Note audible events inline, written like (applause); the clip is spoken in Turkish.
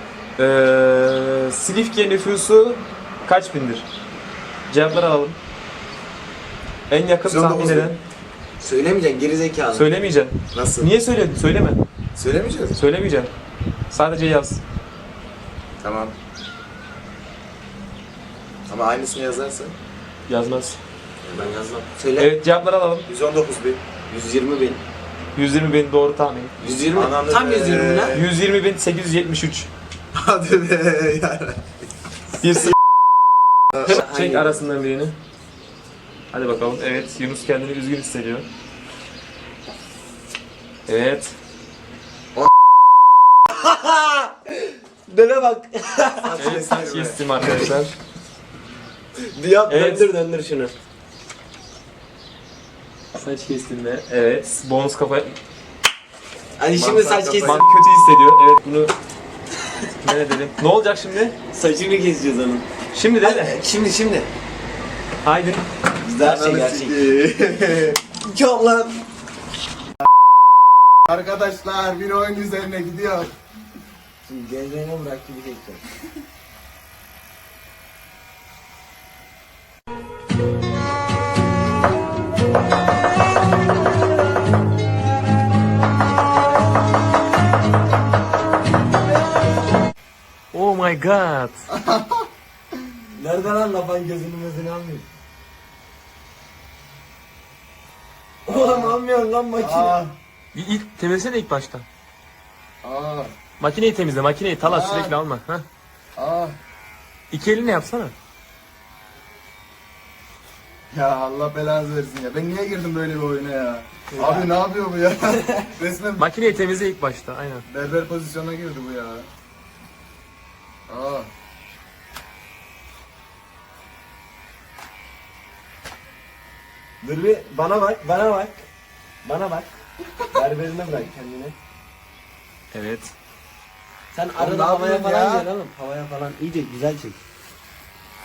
Ee, Silifke nüfusu kaç bindir? Cevapları alalım. En yakın 119 tahmin bin. eden. Söylemeyeceksin gerizekalı. Söylemeyeceksin. Nasıl? Niye söyledin? Söyleme. Söylemeyeceğiz. Söylemeyeceksin. Sadece yaz. Tamam. Ama aynısını yazarsan. Yazmaz. Ben yazmam. Söyle. Evet cevapları alalım. 119 bin. 120 bin. 120 bin doğru tahmin. 120. Ananı Tam be. 120 lan. 120 bin 873. Hadi be ya. Bir. Çek arasından birini. Hadi bakalım. Evet Yunus kendini üzgün hissediyor. Evet. Döne bak. Evet saç kestim arkadaşlar. Yap Evet. döndür döndür şunu. Saç kestimde. Evet. Bonus kafa Hani şimdi Mantar saç kafa. kes. Man kötü hissediyor. Evet bunu ne edelim? Ne olacak şimdi? Saçını keseceğiz onun. Şimdi de. Şimdi şimdi. Haydi. Gerçek gerçek. Çok lan. Arkadaşlar bir oyun üzerine gidiyor. Şimdi gezeceğine bırak gibi çekeceğim. Oh my god. (laughs) Nereden lan lafan gözünü gözünü almıyor. Oğlum almıyorsun lan makine. Aa. İlk, temizlesene ilk başta. Aa. Makineyi temizle. Makineyi tala Aa. sürekli alma. Heh. Aa. İki elinle yapsana. Ya Allah belanızı versin ya. Ben niye girdim böyle bir oyuna ya? Abi ne yapıyor bu ya? (laughs) Resmen Makineyi temizle ilk başta. Aynen. berber pozisyona girdi bu ya. Aa. Dur bir bana bak bana bak. Bana bak. Berberine bırak kendini. Evet. Sen arada havaya falan ya? gel oğlum. Havaya falan iyice güzel çek.